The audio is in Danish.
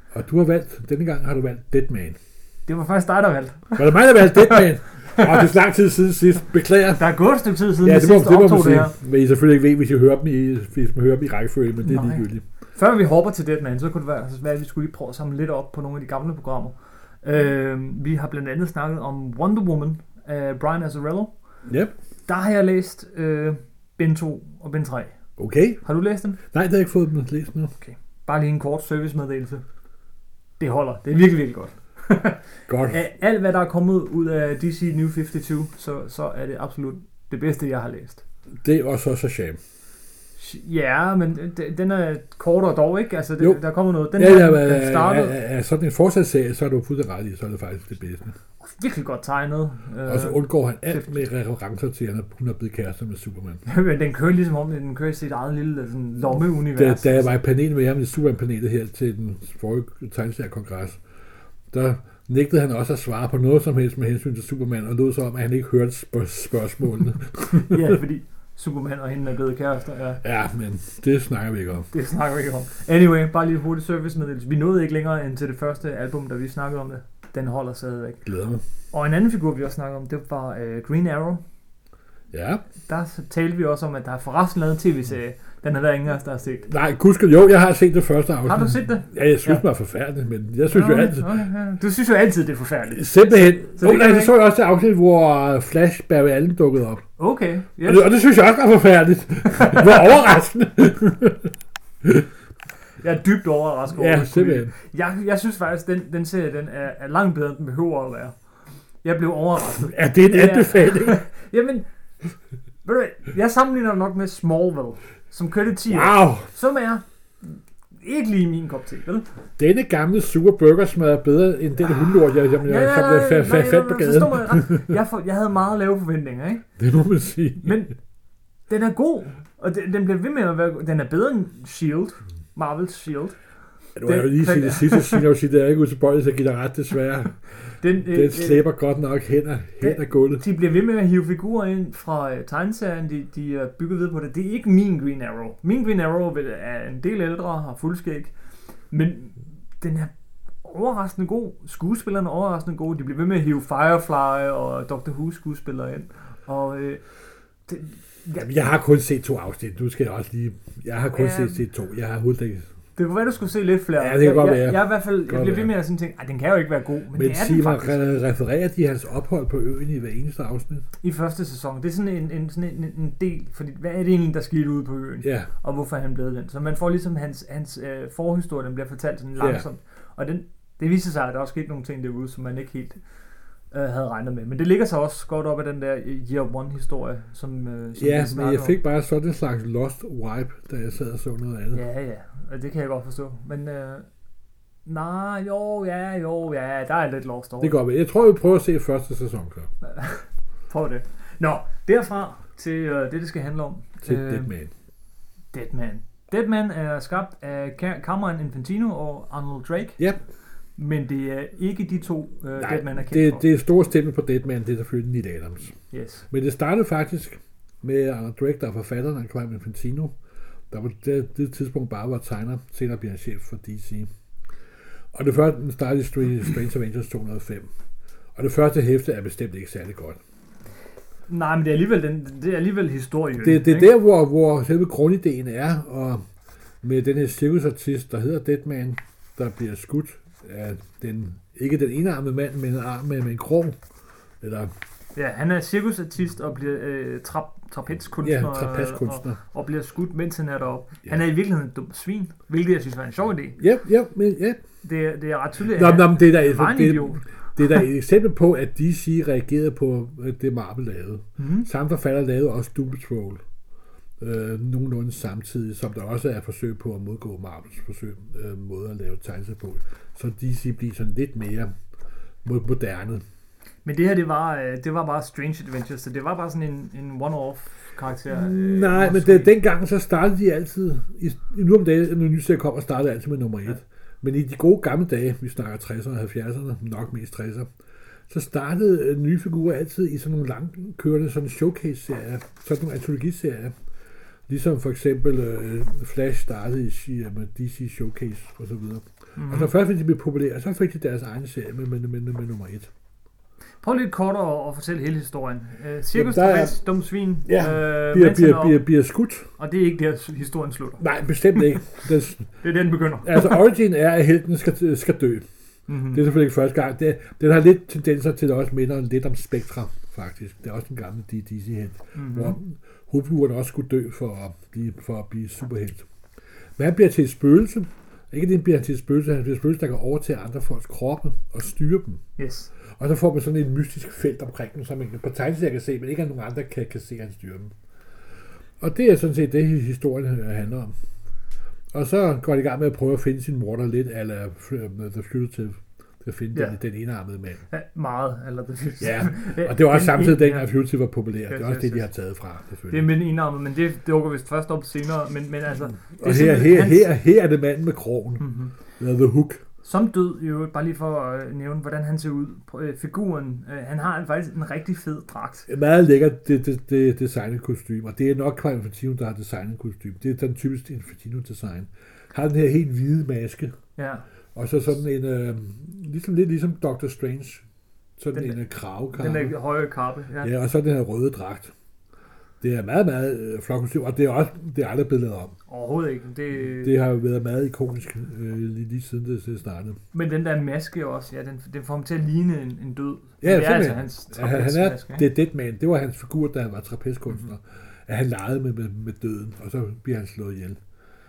Og du har valgt, denne gang har du valgt Deadman. Det var faktisk dig, der valgte. Var det mig, der valgte Deadman? Og det er lang tid siden sidst. Beklager. Der er gået et stykke tid siden, Ja, vi det må, sidst det må man optog det her. sige. Men I selvfølgelig ikke ved, hvis I hører dem i, hvis man hører dem i rækkefølge, men det er Nej. ligegyldigt. Før vi hopper til Deadman, så kunne det være, være, at vi skulle lige prøve at samle lidt op på nogle af de gamle programmer. Øh, vi har blandt andet snakket om Wonder Woman af Brian Azzarello. Ja, Der har jeg læst øh, bind 2 og bind 3. okay. Har du læst dem? Nej, det har jeg ikke fået dem læst nu. Bare lige en kort servicemeddelelse. Det holder. Det er virkelig, virkelig godt. Godt. Af alt, hvad der er kommet ud af DC New 52, så, så er det absolut det bedste, jeg har læst. Det er også så shame. Ja, men d- den er kortere dog, ikke? Altså, Jo. det, der kommer noget. Den, Ja, her, ja, ja, den startede ja, ja, sådan en fortsatserie, så er du fuldstændig ret i, så er det faktisk det bedste. virkelig godt tegnet. Øh, Og så undgår han alt det- med referencer til, at hun er blevet kærester med Superman. Men den kører ligesom om, den kører i sit eget lille sådan, da, lommeunivers. da jeg var i panel med ham i Superman-panelet her til den forrige tegneseriekongres, der nægtede han også at svare på noget som helst med hensyn til Superman, og lød så om, at han ikke hørte spørg- spørgsmålene. ja, fordi Superman og hende er blevet kærester. Ja, ja, men det snakker vi ikke om. det snakker vi ikke om. Anyway, bare lige en hurtig servicemeddelelse. Vi nåede ikke længere end til det første album, da vi snakkede om det. Den holder stadigvæk. Glæder mig. Og en anden figur, vi også snakkede om, det var øh, Green Arrow. Ja. Der s- talte vi også om, at der er forresten lavet en tv-serie. Den har der ingen af os, der har set. Nej, gudske, jo, jeg har set det første afsnit. Har du set det? Ja, jeg synes, Ja. ja. det var forfærdeligt, men jeg synes jo okay, altid... okay, ja. Du synes jo altid, det er forfærdeligt. Simpelthen. Så Så det det, kan nej, jeg det så jeg også det afsnit, hvor øh, Flash Barry Allen dukkede op. Yes. Okay, yes. Og, det, og det synes jeg også var forfærdeligt. Hvor overraskende. Jeg er dybt overrasket over ja, det. skulle simpelthen. jeg- Jeg, jeg synes faktisk, den, den serie den er, er langt bedre, end den behøver at være. Jeg blev overrasket. Er det en Det er- anbefaling? Jamen, ved du hvad, jeg sammenligner det nok med Smallville, som kørte 10 år, Wow. som er ikke lige min kop te, vel? Denne gamle sure burger smager bedre end Ah. den hundlort, jeg, jeg, jeg, jeg, jeg, jeg, jeg, jeg fandt på gaden. forstår mig ret. Jeg, for, jeg havde meget lave forventninger, ikke? Det må man sige. Men den er god, og den, den bliver ved med at være god. Den er bedre end S.H.I.E.L.D., Marvels S.H.I.E.L.D. Du har jo lige sige det sidste, så jeg jo sige, det er ikke utilbøjelig til at give dig ret, desværre. Den, øh, Den slæber godt nok hen ad, hen ad gulvet. de bliver ved med at hive figurer ind fra øh, tegneserien, de, de er bygget ved på det. Det er ikke min Green Arrow. Min Green Arrow vil- er en del ældre, har fuldskæg, men den er overraskende god. Skuespillerne er overraskende gode. De bliver ved med at hive Firefly og Doctor Who skuespillere ind. Og øh, det, Jamen, jeg har kun set to afsnit. Du skal også lige... Jeg har kun Ja. set, set to. Jeg har hovedet ikke... det kunne være, du skulle se lidt flere. Ja, det kan jeg, godt jeg, være. Jeg, er i hvert fald, jeg Godt bliver ved være. med at sådan tænke, "Ej, den kan jo ikke være god, men, Men det er sig den mig, faktisk. re- refererer de hans ophold på øen i hver eneste afsnit? I første sæson. Det er sådan en, en, sådan en, en del, fordi hvad er det egentlig, der skete ude på øen? Ja, og hvorfor han blev den. Så man får ligesom hans, hans øh, forhistorie, den bliver fortalt sådan Ja. langsomt. Og den, det viser sig, at der også skete nogle ting derude, som man ikke helt øh, havde regnet med. Men det ligger sig også godt op af den der Year One-historie, som, øh, som ja vi men snakker jeg fik bare sådan en slags lost wipe, da jeg sad og så noget om. andet. Ja, ja, og det kan jeg godt forstå. Men øh, nej, jo, ja, jo, ja, der er lidt lost over. Det går med. Jeg tror, vi prøver at se første sæson så. Prøv det. Nå, derfra til øh, det, det skal handle om. Øh, Til Deadman. Deadman. Deadman er skabt af Ca- Cameron Infantino og Arnold Drake. Ja, Men det er ikke de to, uh, Nej, Deadman er kendt det, for. det er store stemme på Deadman, det er selvfølgelig Neil Adams. Yes. Men det startede faktisk med Arnold Drake, der er forfatteren af Clive Infantino, der på det, det tidspunkt bare var tegner, senere bliver han chef for DC. Og det første, den startede i Strange, Strange Avengers 205. Og det første hæfte er bestemt ikke særlig godt. Nej, men det er alligevel, den, det er alligevel historien. Det, det er der, hvor, hvor selve grundideen er, og med den her cirkusartist, der hedder Deadman, der bliver skudt af den, ikke den enarmede mand, men en arm med, med en krog, eller Ja, han er cirkusartist og bliver øh, trap, trapezkunstner, ja, trapaskunstner. Og, og bliver skudt, mens han er deroppe. Ja. Ja. Han er i virkeligheden et dumt svin, hvilket jeg synes var en sjov idé. Ja, ja, men ja, Det, er- det er ret tydeligt, Nå, at nå, men det er da han var en det, idiot. det er da et eksempel på, at DC reagerede på øh, det, Marvel lavede. Mhm. Samme forfatter lavede også Doom Patrol. Øh, nogenlunde samtidig, som der også er forsøg på at modgå Marvels forsøg, øh, måde at lave tegnelser på. Så DC bliver sådan lidt mere mo- moderne. Men det her, det var, øh, det var bare Strange Adventures, så det var bare sådan en, en one-off karakter. øh, Nej, men måske. det, dengang så startede de altid, i, i nu om dagen, når en ny serie kommer, startede altid med nummer et. Ja. Men i de gode gamle dage, vi snakker 60'erne og 70'erne, nok mest 60'erne, så startede øh, nye figurer altid i sådan nogle langkørende sådan showcase-serier, sådan nogle antologiserier. Ligesom for eksempel øh, Flash startede i, i øh, med DC Showcase og så videre. Mhm. Mm. Og så først, når de blev populære, så fik de deres egen serie med, med, med, med nummer et. Prøv lidt kort at, at fortælle hele historien. Øh, Cirkus, Jamen, der er- Jamen, er... dum svin, Ja, øh, Bliver, Manson bliver, og- bliver, bliver skudt? og det er ikke der, historien slutter. Nej, bestemt ikke. Den, Det er der, den begynder. altså, origin er, at helten skal, skal dø. Mm-hmm. Det er selvfølgelig ikke første gang. Det, den har lidt tendenser til, at det også minder lidt om Spectra, faktisk. Det er også en gammel DC-helt, Mhm. mm-hmm. hvor hovedfiguren også skulle dø for at blive, for at blive superhelt. Men han bliver til et spøgelse. Ikke det bliver han til et spøgelse, han bliver et spøgelse, der kan overtage andre folks kroppe og styre dem. Yes. Og så får man sådan et mystisk felt omkring dem, som man på tegneserier kan se, men ikke at nogen andre kan, kan se, at han styrer dem. Og det er sådan set det, historien øh, handler om. Og så går de i gang med at prøve at finde sin morder lidt, eller The Fugitive, til at finde Ja. ja. den, den enarmede mand. Ja, meget, eller det synes Ja, og det var også Men samtidig en- dengang, at Fugitive var populær. Det er Yes, også yes, det, de yes. har taget fra, Det er selvfølgelig. med den enarmede, men det dukker vist først op senere. Men, men altså, det er Og her, simpelthen her, hans- her, her er det manden med krogen, Mhm. eller The Hook. Som død, i øvrigt, bare lige for at øh, nævne, hvordan han ser ud. På, øh, figuren, øh, han har en, faktisk en rigtig fed dragt. Et meget lækkert det, det, det designet kostume, og det er nok Quentin Infantino, der har designet kostume. Det er den typiske Infantino design. Har den her helt hvide maske, Ja, og så sådan en, øh, ligesom, lidt ligesom Doctor Strange, sådan Den den, en øh, kravekar. den der høje kappe. Ja. Ja, og så den her røde dragt. Det er meget, meget øh, flot kostume, og det er også det er aldrig blevet lavet om. Mm. Overhovedet ikke. Det, det. Det har jo været meget ikonisk øh, lige, lige siden det, det startede. Men den der maske også, ja, den, den får ham til at ligne en, en død. det Ja, er simpelthen. altså hans Ja, han, han er trapezmaske. The ikke? Mm-hmm. Dead Man. Det var hans figur, da han var trapezkunstner. At han legede med, med, med døden, og så bliver han slået ihjel.